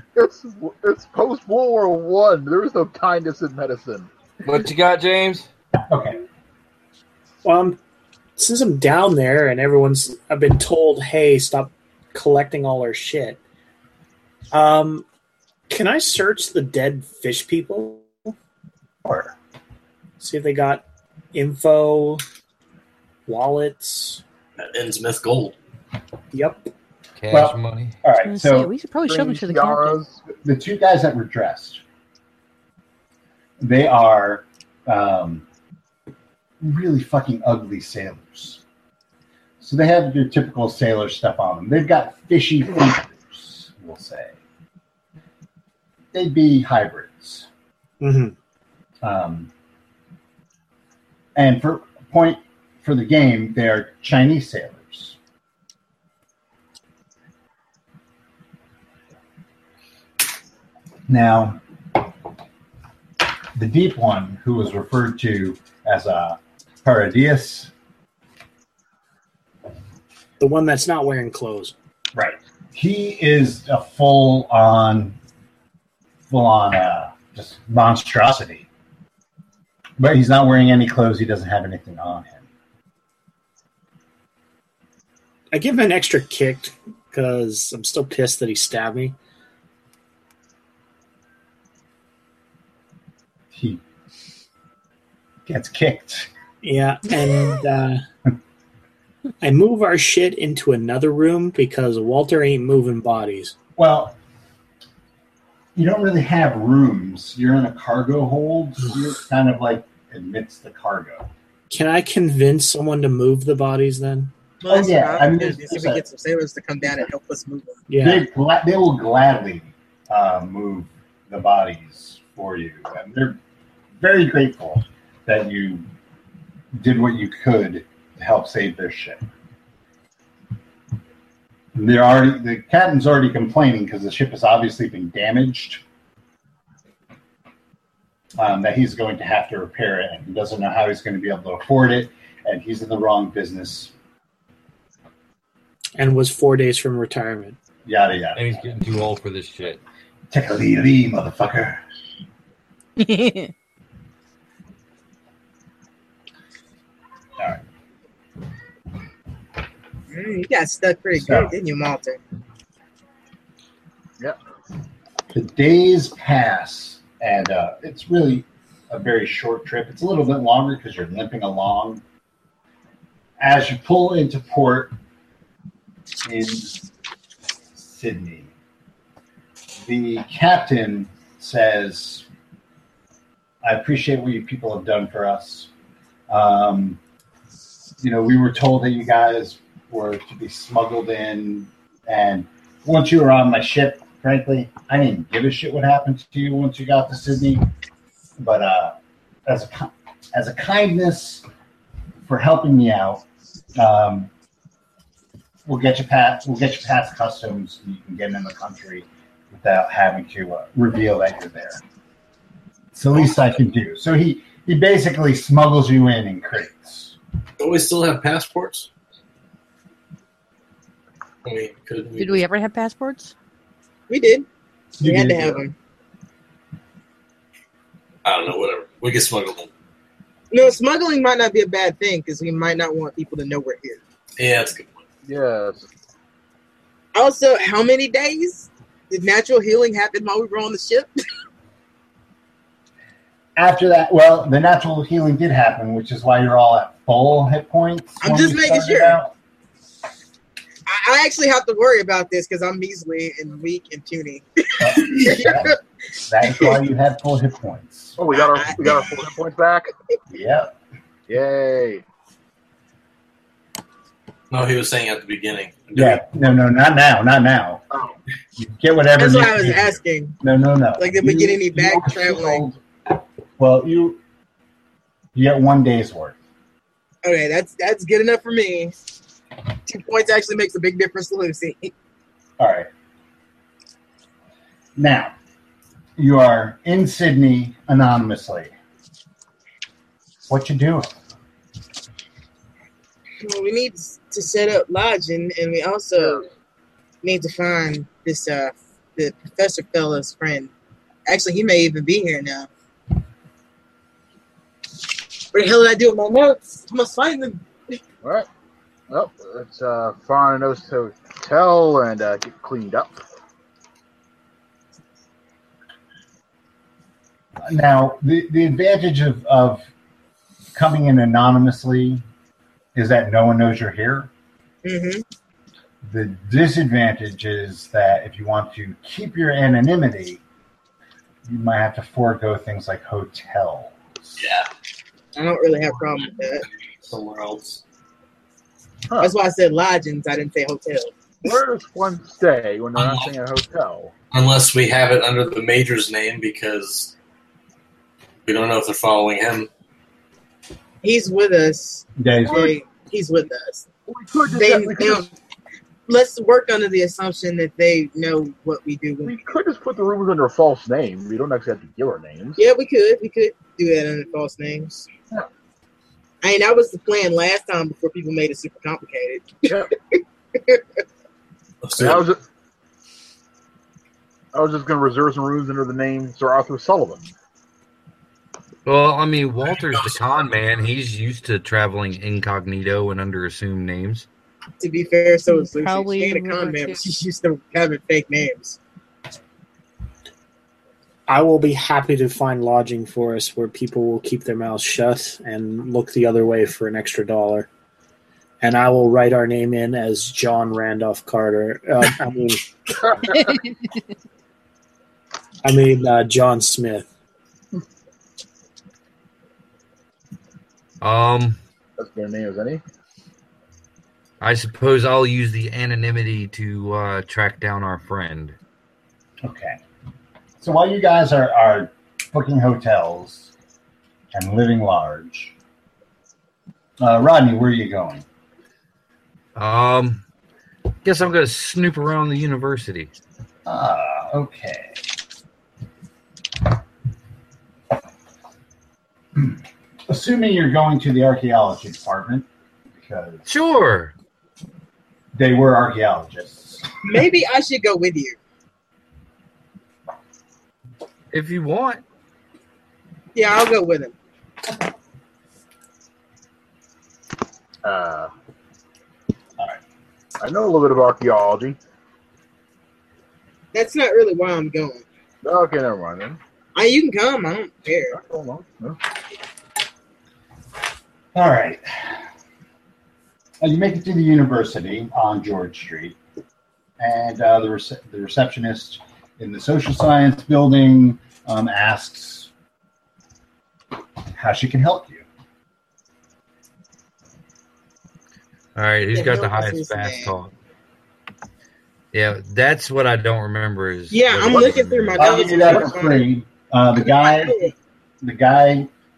It's, it's post World War One. There is no kindness in medicine. What you got, James? Okay. well, I'm, since I'm down there and everyone's, I've been told, hey, stop collecting all our shit. Um, can I search the dead fish people? Or See if they got info, wallets. That ends myth gold. Yep. Cash Well- money. all I right. was gonna say, So we should probably shove them Green to the captain. tiaras. the two guys that were dressed, they are um, really fucking ugly sailors. So they have your typical sailor stuff on them. They've got fishy features, we'll say. They'd be hybrids. hmm Um, and for point for the game, they are Chinese sailors. Now, the deep one, who was referred to as uh, a Paradius, The one that's not wearing clothes. right? He is a full on, full on, uh, just monstrosity. But he's not wearing any clothes. He doesn't have anything on him. I give him an extra kick because I'm still pissed that he stabbed me. he gets kicked. Yeah, and uh, I move our shit into another room because Walter ain't moving bodies. Well, you don't really have rooms. You're in a cargo hold. So you're kind of like amidst the cargo. Can I convince someone to move the bodies then? Oh, that's yeah, what I I'm mean, gonna do, see if we get some sailors to come down and help us move them. Yeah. They gla- they will gladly uh, move the bodies for you, and they're very grateful that you did what you could to help save their ship. And They're already the captain's already complaining because the ship has obviously been damaged. Um, that he's going to have to repair it, and he doesn't know how he's going to be able to afford it, and he's in the wrong business. And was four days from retirement. Yada yada. And he's getting too old for this shit. Take a lee lee, motherfucker. Mm, you got stuck pretty So- good, didn't you, Malta? the days pass, and uh, it's really a very short trip. It's a little bit longer because you're limping along. As you pull into port in Sydney, the captain says, I appreciate what you people have done for us. Um, you know, we were told that you guys were to be smuggled in, and once you were on my ship, frankly, I didn't give a shit what happened to you once you got to Sydney. But uh, as a ki- as a kindness for helping me out, um, we'll get you past we'll get you past customs, and you can get in the country without having to uh, reveal that you're there. It's the least I can do. So he he basically smuggles you in in crates. Don't we still have passports? I mean, could we? Did we ever have passports? We did. We You had to did. have them. I don't know. Whatever. We can smuggle them. No, smuggling might not be a bad thing because we might not want people to know we're here. Yeah, that's a good. Point. Yes. Also, how many days did natural healing happen while we were on the ship? After that, well, the natural healing did happen, which is why you're all at full hit points. I'm when just we making started sure. out. I, I actually have to worry about this because I'm measly and weak and puny. Oh, that is why you have full hit points. Oh, we got our we got our full hit points back. Yep. Yay! No, he was saying at the beginning. Yeah. No, no, not now. Not now. Oh. You get whatever. That's you what I was need. asking. No, no, no. Like, did we You- get any you back are traveling? sold- Well, you you get one day's worth. Okay, that's that's good enough for me. Two points actually makes a big difference to Lucy. All right. Now, you are in Sydney anonymously. What you doing? Well, we need to set up lodging, and we also need to find this uh the professor fella's friend. Actually, he may even be here now. What the hell did I do with my notes? I must find them. All right. Well, let's uh, find us a hotel and uh, get cleaned up. Now, the, the advantage of, of coming in anonymously is that no one knows you're here. Mm-hmm. The disadvantage is that if you want to keep your anonymity, you might have to forego things like hotel. Yeah. I don't really have a problem with that. Somewhere else. That's why I said lodgings. I didn't say hotel. Where does one stay when they're not staying at a hotel? Unless we have it under the major's name because we don't know if they're following him. He's with us. Days. They, he's with us. We could just, They, we they could just, don't, let's work under the assumption that they know what we do. we could just put the rumors under a false name. We don't actually have to give our names. Yeah, we could. We could do that under false names. Yeah. I mean, that was the plan last time before people made it super complicated. So I was just, I was just going to reserve some rooms under the name Sir Arthur Sullivan. Well, I mean, Walter's the con man. He's used to traveling incognito and under assumed names. To be fair, so was Lucy. Probably she ain't a we con were man, too. but she's used to having fake names. I will be happy to find lodging for us where people will keep their mouths shut and look the other way for an extra dollar. And I will write our name in as John Randolph Carter. Uh, I mean, I mean, uh, John Smith. Um, That's their name, is any? I suppose I'll use the anonymity to uh, track down our friend. Okay. So while you guys are, are booking hotels and living large, uh, Rodney, where are you going? Um, guess I'm gonna snoop around the university. Ah, okay. Assuming you're going to the archaeology department, because Sure. they were archaeologists. Maybe I should go with you. If you want. Yeah, I'll go with him. Uh, I know a little bit of archaeology. That's not really why I'm going. Okay, never mind then. I, you can come. I don't care. I don't know. No. All right. Uh, you make it to the university on George Street, and uh, the, rece- the receptionist in the social science building um, asks how she can help you. All right, who's Yeah, got Bill the highest was his fast name. talk? Yeah, that's what I don't remember. Is Yeah, what I'm it looking was. through my- I'll give you that for free. Uh, the guy, the guy